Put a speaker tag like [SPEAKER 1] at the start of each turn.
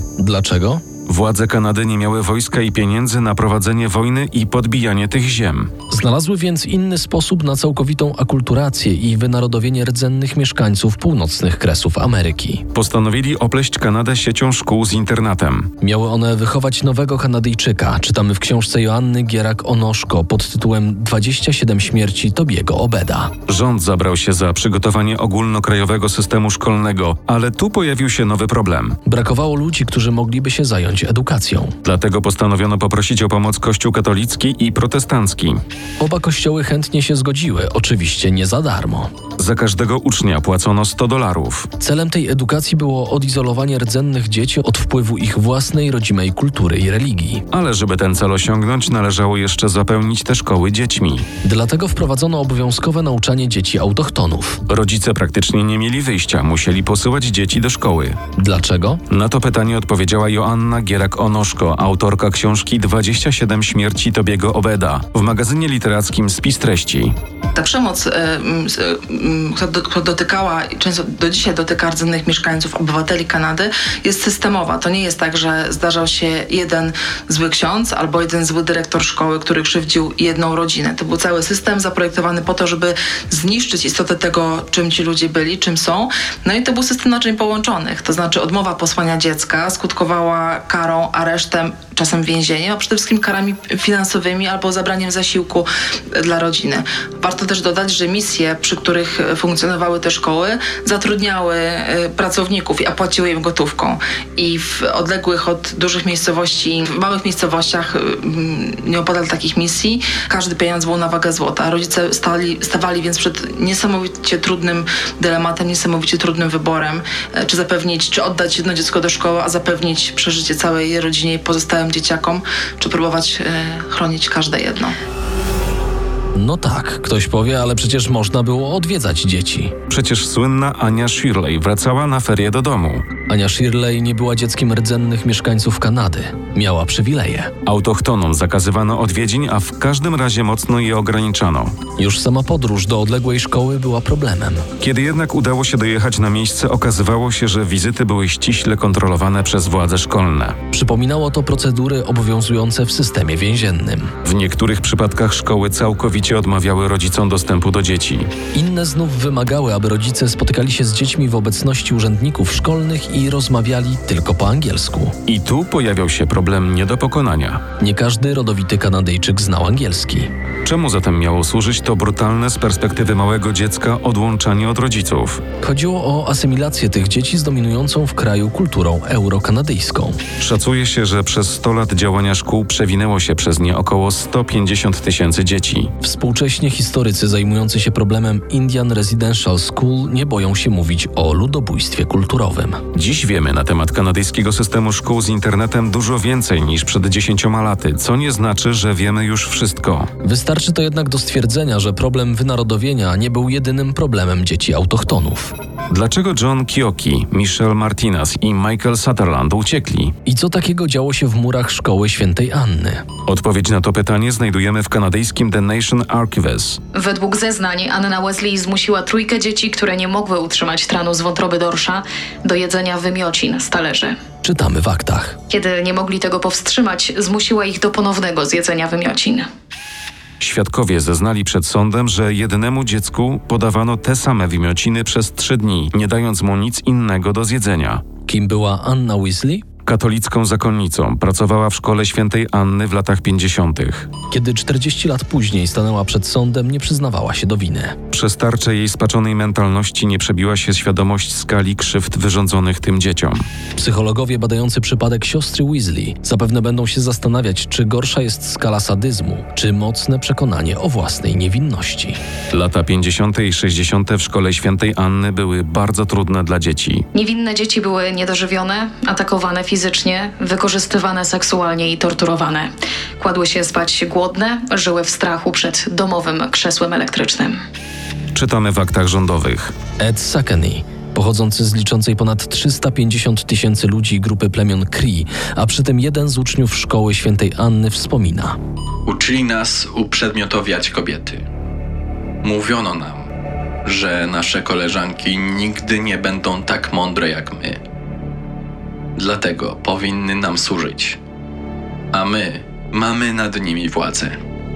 [SPEAKER 1] Dlaczego?
[SPEAKER 2] Władze Kanady nie miały wojska i pieniędzy na prowadzenie wojny i podbijanie tych ziem.
[SPEAKER 1] Znalazły więc inny sposób na całkowitą akulturację i wynarodowienie rdzennych mieszkańców północnych kresów Ameryki.
[SPEAKER 2] Postanowili opleść Kanadę siecią szkół z internatem.
[SPEAKER 1] Miały one wychować nowego Kanadyjczyka, czytamy w książce Joanny Gierak-Onoszko pod tytułem 27 śmierci Tobiego Obeda.
[SPEAKER 2] Rząd zabrał się za przygotowanie ogólnokrajowego systemu szkolnego, ale tu pojawił się nowy problem.
[SPEAKER 1] Brakowało ludzi, którzy mogliby się zająć edukacją.
[SPEAKER 2] Dlatego postanowiono poprosić o pomoc Kościół katolicki i protestancki.
[SPEAKER 1] Oba kościoły chętnie się zgodziły, oczywiście nie za darmo.
[SPEAKER 2] Za każdego ucznia płacono 100 dolarów.
[SPEAKER 1] Celem tej edukacji było odizolowanie rdzennych dzieci od wpływu ich własnej rodzimej kultury i religii.
[SPEAKER 2] Ale żeby ten cel osiągnąć, należało jeszcze zapełnić te szkoły dziećmi.
[SPEAKER 1] Dlatego wprowadzono obowiązkowe nauczanie dzieci autochtonów.
[SPEAKER 2] Rodzice praktycznie nie mieli wyjścia, musieli posyłać dzieci do szkoły.
[SPEAKER 1] Dlaczego?
[SPEAKER 2] Na to pytanie odpowiedziała Joanna Gierak-Onoszko, autorka książki 27 śmierci Tobiego Obeda, w magazynie literackim Spis Treści.
[SPEAKER 3] Ta przemoc, y, m, s- y, m, która do- która dotykała i często do dzisiaj dotyka rdzennych mieszkańców, obywateli Kanady, jest systemowa. To nie jest tak, że zdarzał się jeden zły ksiądz albo jeden zły dyrektor szkoły, który krzywdził jedną rodzinę. To był cały system zaprojektowany po to, żeby zniszczyć istotę tego, czym ci ludzie byli, czym są. No i to był system naczyń połączonych, to znaczy odmowa posłania dziecka skutkowała karą, aresztem, czasem więzieniem, a przede wszystkim karami finansowymi albo zabraniem zasiłku dla rodziny. Warto też dodać, że misje, przy których funkcjonowały te szkoły, zatrudniały e, pracowników, a płaciły im gotówką. I w odległych od dużych miejscowości, w małych miejscowościach e, m, nieopodal takich misji, każdy pieniądz był na wagę złota. Rodzice stali, stawali więc przed niesamowicie trudnym dylematem, niesamowicie trudnym wyborem, e, czy zapewnić, czy oddać jedno dziecko do szkoły, a zapewnić przeżycie całej rodzinie i pozostałym dzieciakom, czy próbować e, chronić każde jedno.
[SPEAKER 1] No tak, ktoś powie, ale przecież można było odwiedzać dzieci.
[SPEAKER 2] Przecież słynna Ania Shirley wracała na ferie do domu.
[SPEAKER 1] Ania Shirley nie była dzieckiem rdzennych mieszkańców Kanady. Miała przywileje.
[SPEAKER 2] Autochtonom zakazywano odwiedzin, a w każdym razie mocno je ograniczano.
[SPEAKER 1] Już sama podróż do odległej szkoły była problemem.
[SPEAKER 2] Kiedy jednak udało się dojechać na miejsce, okazywało się, że wizyty były ściśle kontrolowane przez władze szkolne.
[SPEAKER 1] Przypominało to procedury obowiązujące w systemie więziennym.
[SPEAKER 2] W niektórych przypadkach szkoły całkowicie odmawiały rodzicom dostępu do dzieci.
[SPEAKER 1] Inne znów wymagały, aby rodzice spotykali się z dziećmi w obecności urzędników szkolnych i rozmawiali tylko po angielsku.
[SPEAKER 2] I tu pojawiał się problem nie do pokonania.
[SPEAKER 1] Nie każdy rodowity Kanadyjczyk znał angielski.
[SPEAKER 2] Czemu zatem miało służyć to brutalne z perspektywy małego dziecka odłączanie od rodziców?
[SPEAKER 1] Chodziło o asymilację tych dzieci z dominującą w kraju kulturą eurokanadyjską.
[SPEAKER 2] Szacuje się, że przez 100 lat działania szkół przewinęło się przez nie około 150 tysięcy dzieci.
[SPEAKER 1] Współcześnie historycy zajmujący się problemem Indian Residential School nie boją się mówić o ludobójstwie kulturowym.
[SPEAKER 2] Dziś wiemy na temat kanadyjskiego systemu szkół z internetem dużo więcej niż przed 10 laty, co nie znaczy, że wiemy już wszystko.
[SPEAKER 1] Wystarczy to jednak do stwierdzenia, że problem wynarodowienia nie był jedynym problemem dzieci autochtonów.
[SPEAKER 2] Dlaczego John Kioki, Michelle Martinez i Michael Sutherland uciekli?
[SPEAKER 1] I co takiego działo się w murach szkoły świętej Anny?
[SPEAKER 2] Odpowiedź na to pytanie znajdujemy w kanadyjskim The Nation Archives.
[SPEAKER 4] Według zeznań Anna Wesley zmusiła trójkę dzieci, które nie mogły utrzymać tranu z wątroby dorsza, do jedzenia wymiocin z talerzy.
[SPEAKER 1] Czytamy w aktach.
[SPEAKER 4] Kiedy nie mogli tego powstrzymać, zmusiła ich do ponownego zjedzenia wymiocin.
[SPEAKER 2] Świadkowie zeznali przed sądem, że jednemu dziecku podawano te same wymiociny przez trzy dni, nie dając mu nic innego do zjedzenia.
[SPEAKER 1] Kim była Anna Weasley?
[SPEAKER 2] Katolicką zakonnicą pracowała w szkole świętej Anny w latach 50.
[SPEAKER 1] Kiedy 40 lat później stanęła przed sądem, nie przyznawała się do winy.
[SPEAKER 2] Przez tarczę jej spaczonej mentalności nie przebiła się świadomość skali krzywd wyrządzonych tym dzieciom.
[SPEAKER 1] Psychologowie badający przypadek siostry Weasley zapewne będą się zastanawiać, czy gorsza jest skala sadyzmu, czy mocne przekonanie o własnej niewinności.
[SPEAKER 2] Lata 50. i 60. w szkole świętej Anny były bardzo trudne dla dzieci.
[SPEAKER 4] Niewinne dzieci były niedożywione, atakowane fizycznie, wykorzystywane seksualnie i torturowane. Kładły się spać głodne, żyły w strachu przed domowym krzesłem elektrycznym.
[SPEAKER 2] Czytamy w aktach rządowych.
[SPEAKER 1] Ed Sakeny, pochodzący z liczącej ponad 350 tysięcy ludzi grupy plemion Cree, a przy tym jeden z uczniów szkoły świętej Anny wspomina.
[SPEAKER 5] Uczyli nas uprzedmiotowiać kobiety. Mówiono nam, że nasze koleżanki nigdy nie będą tak mądre jak my. Dlatego powinny nam służyć. A my mamy nad nimi władzę.